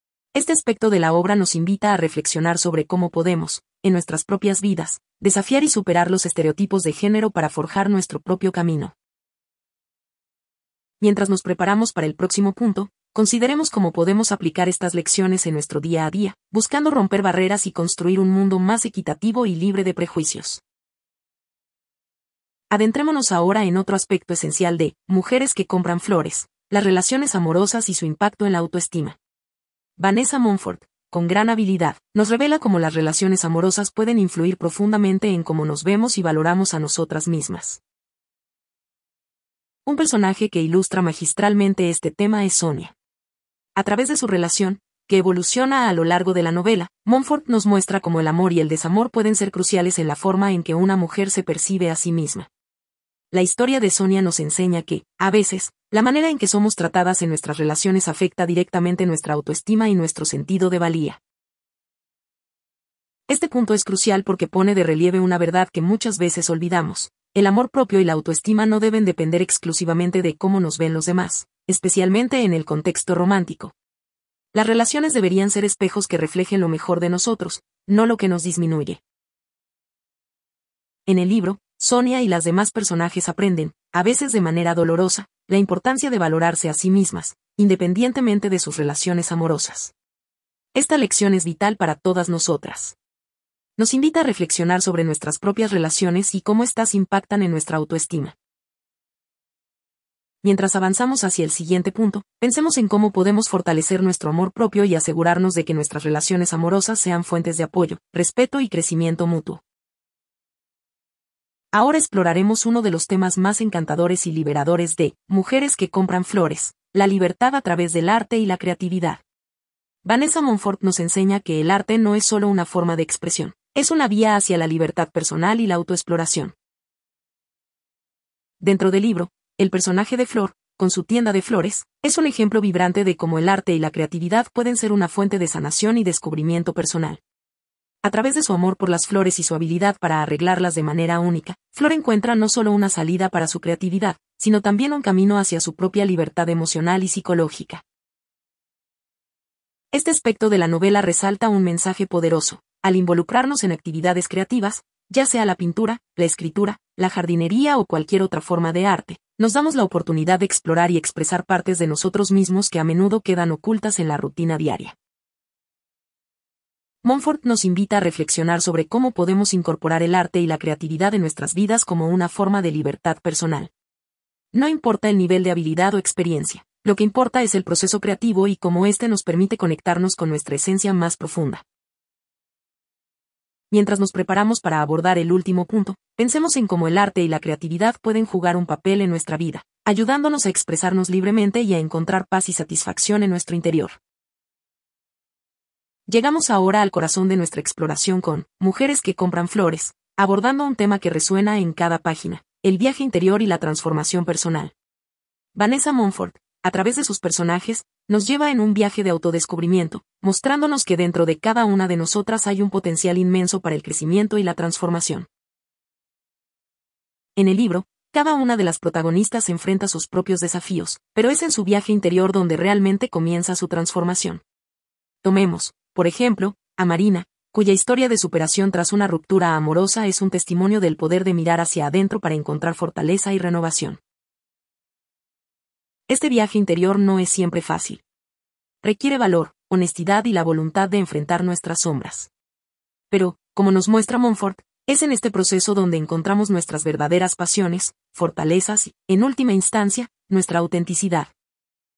Este aspecto de la obra nos invita a reflexionar sobre cómo podemos, en nuestras propias vidas, desafiar y superar los estereotipos de género para forjar nuestro propio camino. Mientras nos preparamos para el próximo punto, consideremos cómo podemos aplicar estas lecciones en nuestro día a día, buscando romper barreras y construir un mundo más equitativo y libre de prejuicios. Adentrémonos ahora en otro aspecto esencial de Mujeres que compran flores, las relaciones amorosas y su impacto en la autoestima. Vanessa Monfort, con gran habilidad, nos revela cómo las relaciones amorosas pueden influir profundamente en cómo nos vemos y valoramos a nosotras mismas. Un personaje que ilustra magistralmente este tema es Sonia. A través de su relación, que evoluciona a lo largo de la novela, Montfort nos muestra cómo el amor y el desamor pueden ser cruciales en la forma en que una mujer se percibe a sí misma. La historia de Sonia nos enseña que, a veces, la manera en que somos tratadas en nuestras relaciones afecta directamente nuestra autoestima y nuestro sentido de valía. Este punto es crucial porque pone de relieve una verdad que muchas veces olvidamos, el amor propio y la autoestima no deben depender exclusivamente de cómo nos ven los demás, especialmente en el contexto romántico. Las relaciones deberían ser espejos que reflejen lo mejor de nosotros, no lo que nos disminuye. En el libro, Sonia y las demás personajes aprenden, a veces de manera dolorosa, la importancia de valorarse a sí mismas, independientemente de sus relaciones amorosas. Esta lección es vital para todas nosotras nos invita a reflexionar sobre nuestras propias relaciones y cómo éstas impactan en nuestra autoestima. Mientras avanzamos hacia el siguiente punto, pensemos en cómo podemos fortalecer nuestro amor propio y asegurarnos de que nuestras relaciones amorosas sean fuentes de apoyo, respeto y crecimiento mutuo. Ahora exploraremos uno de los temas más encantadores y liberadores de Mujeres que compran flores, la libertad a través del arte y la creatividad. Vanessa Monfort nos enseña que el arte no es solo una forma de expresión, es una vía hacia la libertad personal y la autoexploración. Dentro del libro, el personaje de Flor, con su tienda de flores, es un ejemplo vibrante de cómo el arte y la creatividad pueden ser una fuente de sanación y descubrimiento personal. A través de su amor por las flores y su habilidad para arreglarlas de manera única, Flor encuentra no solo una salida para su creatividad, sino también un camino hacia su propia libertad emocional y psicológica. Este aspecto de la novela resalta un mensaje poderoso. Al involucrarnos en actividades creativas, ya sea la pintura, la escritura, la jardinería o cualquier otra forma de arte, nos damos la oportunidad de explorar y expresar partes de nosotros mismos que a menudo quedan ocultas en la rutina diaria. Montfort nos invita a reflexionar sobre cómo podemos incorporar el arte y la creatividad en nuestras vidas como una forma de libertad personal. No importa el nivel de habilidad o experiencia, lo que importa es el proceso creativo y cómo éste nos permite conectarnos con nuestra esencia más profunda. Mientras nos preparamos para abordar el último punto, pensemos en cómo el arte y la creatividad pueden jugar un papel en nuestra vida, ayudándonos a expresarnos libremente y a encontrar paz y satisfacción en nuestro interior. Llegamos ahora al corazón de nuestra exploración con Mujeres que compran flores, abordando un tema que resuena en cada página, el viaje interior y la transformación personal. Vanessa Monfort, a través de sus personajes, nos lleva en un viaje de autodescubrimiento, mostrándonos que dentro de cada una de nosotras hay un potencial inmenso para el crecimiento y la transformación. En el libro, cada una de las protagonistas enfrenta sus propios desafíos, pero es en su viaje interior donde realmente comienza su transformación. Tomemos, por ejemplo, a Marina, cuya historia de superación tras una ruptura amorosa es un testimonio del poder de mirar hacia adentro para encontrar fortaleza y renovación. Este viaje interior no es siempre fácil. Requiere valor, honestidad y la voluntad de enfrentar nuestras sombras. Pero, como nos muestra Montfort, es en este proceso donde encontramos nuestras verdaderas pasiones, fortalezas y, en última instancia, nuestra autenticidad.